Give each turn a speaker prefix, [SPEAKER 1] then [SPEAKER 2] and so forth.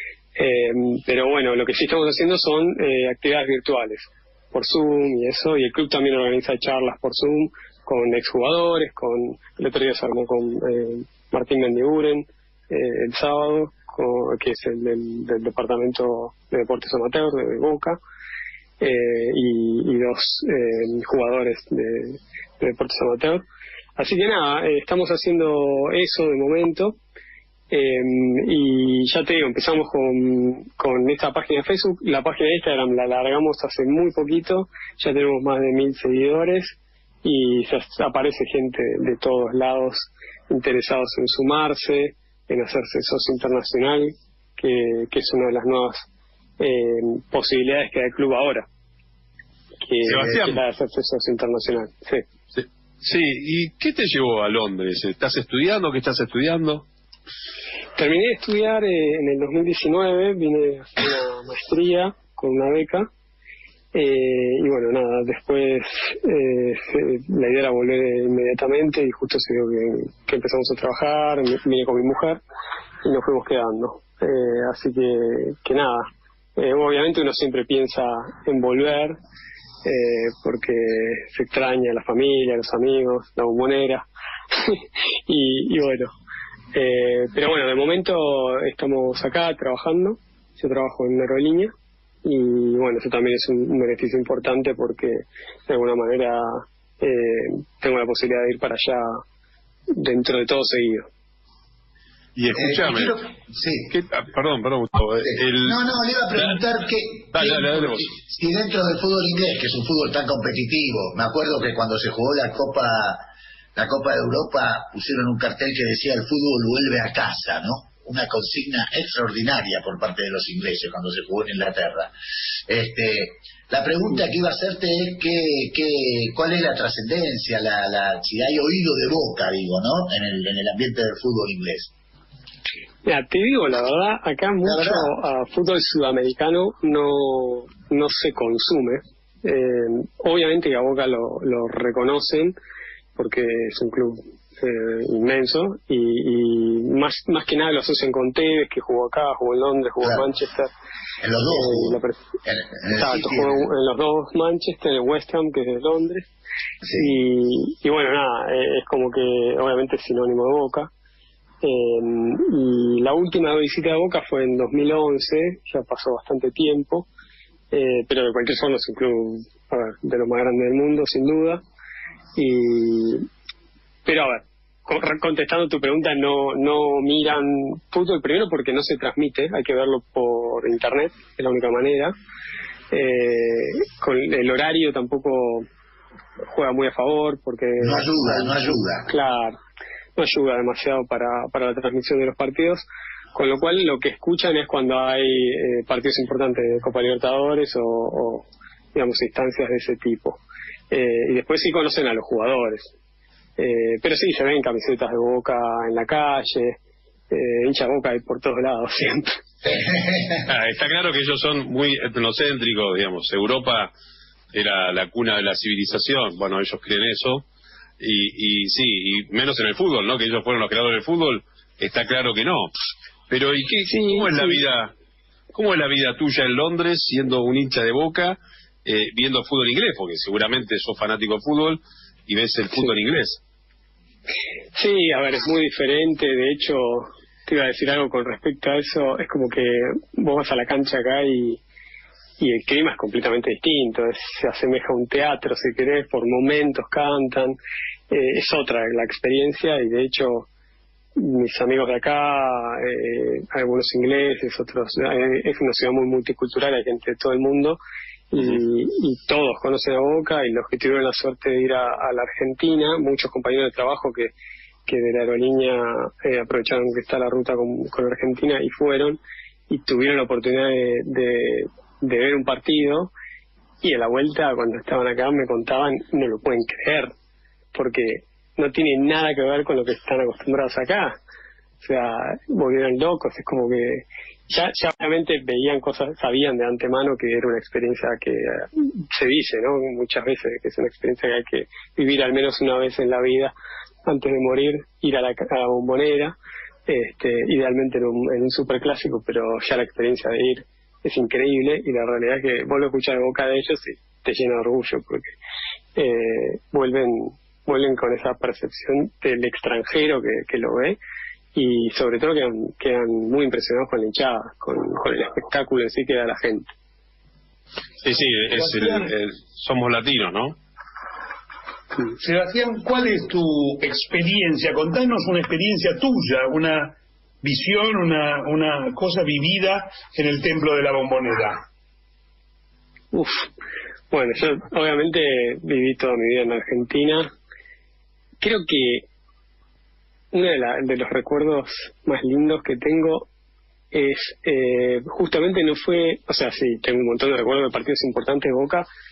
[SPEAKER 1] eh, pero bueno, lo que sí estamos haciendo son eh, actividades virtuales por Zoom y eso, y el club también organiza charlas por Zoom con exjugadores, con el otro día se armó con eh, Martín Mendiguren eh, el sábado, que es el del, del Departamento de Deportes Amateur de Boca, eh, y, y dos eh, jugadores de, de Deportes Amateur. Así que nada, estamos haciendo eso de momento. Eh, y ya te digo, empezamos con, con esta página de Facebook. La página de Instagram la largamos hace muy poquito. Ya tenemos más de mil seguidores y ya aparece gente de todos lados interesados en sumarse, en hacerse socio internacional, que, que es una de las nuevas eh, posibilidades que da el club ahora. Que,
[SPEAKER 2] Sebastián.
[SPEAKER 1] que es la de hacerse socio internacional. Sí.
[SPEAKER 2] Sí. Sí, ¿y qué te llevó a Londres? ¿Estás estudiando? ¿Qué estás estudiando?
[SPEAKER 1] Terminé de estudiar eh, en el 2019, vine a hacer una maestría con una beca. eh, y bueno, nada, después eh, se- la idea era volver inmediatamente y justo se dio que, empezamos a trabajar, vine con mi mujer y nos fuimos quedando. Eh, así que, que nada, eh, obviamente uno siempre piensa en volver eh, porque se extraña la familia, los amigos, la bombonera. y, bueno, eh, pero bueno, de momento estamos acá trabajando, yo trabajo en aerolínea y bueno, eso también es un, beneficio importante porque de alguna manera eh, tengo la posibilidad de ir para allá dentro de todo seguido.
[SPEAKER 2] Y escúchame.
[SPEAKER 3] sí.
[SPEAKER 2] Ah, perdón, perdón, Gustavo.
[SPEAKER 3] No, no, le iba a preguntar que, si dentro del fútbol inglés, que es un fútbol tan competitivo, me acuerdo que cuando se jugó la Copa la Copa de Europa pusieron un cartel que decía el fútbol vuelve a casa, ¿no? Una consigna extraordinaria por parte de los ingleses cuando se jugó en Inglaterra. Este, la pregunta que iba a hacerte es que, que cuál es la trascendencia, la, la, si hay oído de boca, digo, ¿no? En el, en el ambiente del fútbol inglés.
[SPEAKER 1] Mira, te digo la verdad, acá mucho fútbol sudamericano no, no se consume. Eh, obviamente que a Boca lo, lo reconocen porque es un club eh, inmenso y, y, más más que nada lo asocian con Tevez que jugó acá, jugó en Londres, jugó en Manchester.
[SPEAKER 3] En los dos.
[SPEAKER 1] Eh, en, exacto, jugó en, los dos Manchester, en West Ham que es de Londres. Y, y bueno, nada, es como que obviamente es sinónimo de Boca. Eh, y la última visita a Boca fue en 2011, ya pasó bastante tiempo, eh, pero de cualquier forma es un club de los más grandes del mundo, sin duda. Y, pero a ver, contestando tu pregunta, no, no miran fútbol primero porque no se transmite, hay que verlo por internet, es la única manera. Eh, con el horario tampoco juega muy a favor porque...
[SPEAKER 3] No ayuda, no ayuda.
[SPEAKER 1] Claro, no ayuda demasiado para, para la transmisión de los partidos, con lo cual lo que escuchan es cuando hay eh, partidos importantes de Copa Libertadores o, digamos, instancias de ese tipo. Eh, y después sí conocen a los jugadores. Eh, pero sí, se ven camisetas de boca en la calle, eh, hincha boca hay por todos lados siempre.
[SPEAKER 2] Ah, está claro que ellos son muy etnocéntricos, digamos. Europa era la cuna de la civilización, bueno, ellos creen eso y, y sí, y menos en el fútbol, ¿no? Que ellos fueron los creadores del fútbol, está claro que no. Pero ¿y qué, cómo es la vida? ¿Cómo es la vida tuya en Londres siendo un hincha de Boca, eh, viendo fútbol inglés? Porque seguramente sos fanático de fútbol y ves el fútbol inglés.
[SPEAKER 1] Sí, a ver, es muy diferente. De hecho, te iba a decir algo con respecto a eso. Es como que vos vas a la cancha acá y y el clima es completamente distinto, se asemeja a un teatro, si querés, por momentos cantan, eh, es otra la experiencia y de hecho mis amigos de acá, eh, algunos ingleses, otros, eh, es una ciudad muy multicultural, hay gente de todo el mundo y, todos conocen a Boca y los que tuvieron la suerte de ir a, la Argentina, muchos compañeros de trabajo que, que de la aerolínea aprovecharon que está la ruta con, con Argentina y fueron y tuvieron la oportunidad de de ver un partido y a la vuelta cuando estaban acá me contaban, no lo pueden creer, porque no tiene nada que ver con lo que están acostumbrados acá. O sea, volvieron locos, es como que ya, ya obviamente veían cosas, sabían de antemano que era una experiencia que se dice, ¿no? Muchas veces que es una experiencia que hay que vivir al menos una vez en la vida antes de morir, ir a la, a la bombonera, este, idealmente en un, en un superclásico, pero ya la experiencia de ir es increíble y la realidad es que vos lo escuchás de boca de ellos y te llena de orgullo porque eh, vuelven vuelven con esa percepción del extranjero que, que lo ve y sobre todo quedan, quedan muy impresionados con la hinchada, con, el espectáculo en sí que da la gente.
[SPEAKER 2] Sí, sí, somos latinos, ¿no?
[SPEAKER 4] Sebastián, ¿cuál es tu experiencia? Contanos una experiencia tuya, una visión, una, una cosa vivida en el templo de la bombonera?
[SPEAKER 1] Uf, bueno, yo obviamente viví toda mi vida en Argentina. Creo que uno de, los recuerdos más lindos que tengo es eh, justamente no fue, o sea, sí, tengo un montón de recuerdos de partidos importantes de Boca,